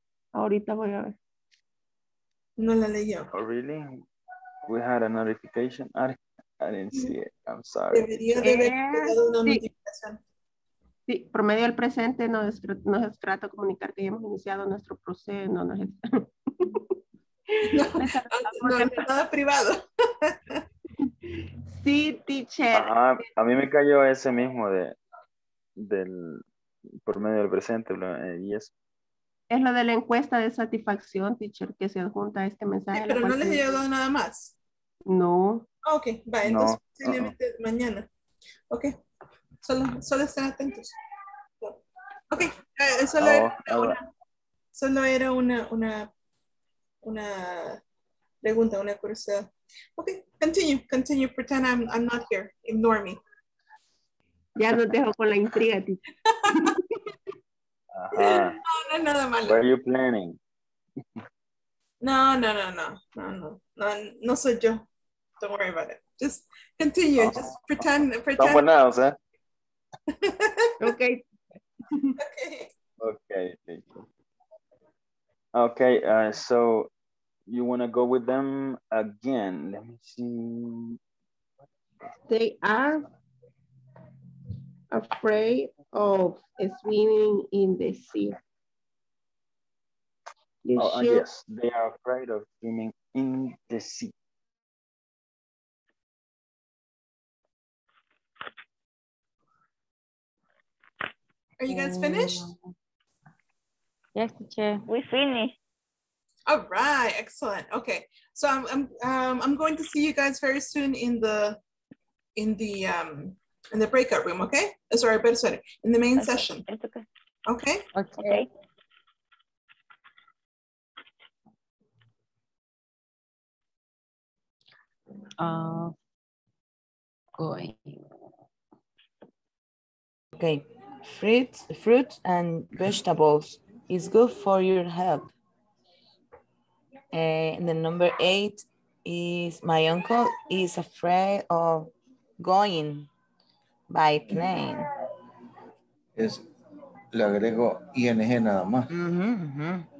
Ahorita voy a ver. No la leyó. Oh, really? We had a notification. I, I didn't see it. I'm sorry. Debería de haber Eh, llegado una sí. notificación. Sí, por medio del presente nos, nos trata de comunicar que ya hemos iniciado nuestro proceso. No, nos- No, no, no, nada privado. sí, teacher. Ajá, a mí me cayó ese mismo de del por medio del presente eh, y eso. Es lo de la encuesta de satisfacción, teacher, que se adjunta a este mensaje. Pero no les se- llegado nada más. No. Ah, Ok, va, No, entonces uh-uh. mañana. Ok, solo, solo estén atentos. Ok, eh, solo, Oh, era una, solo era una, una, una pregunta, una curiosidad. Ok, continue, continue, pretend I'm, I'm not here, ignore me. Ya nos dejó con la intriga, teacher. Ajá. No, no nada malo. What are you planning? No, no, no, no, no, no, no, no soy yo. Don't worry about it. Just continue, Oh. just pretend, pretend. Someone else, eh? Ok. Okay. Okay. thank. Okay, uh, so you want to go with them again? Let me see. They are afraid of swimming in the sea. You Oh, uh, yes, they are afraid of swimming in the sea. Are you guys finished? Yes, teacher. We finished. All right, excellent. Okay, so I'm I'm um, I'm going to see you guys very soon in the in the um in the breakout room. Okay, Uh, sorry, better sorry, in the main session. It's okay. Okay. Okay. Uh, going. Okay, fruits, fruits and vegetables is good for your health. And the number eight is my uncle is afraid of going by plane. Es, le agrego ing nada más.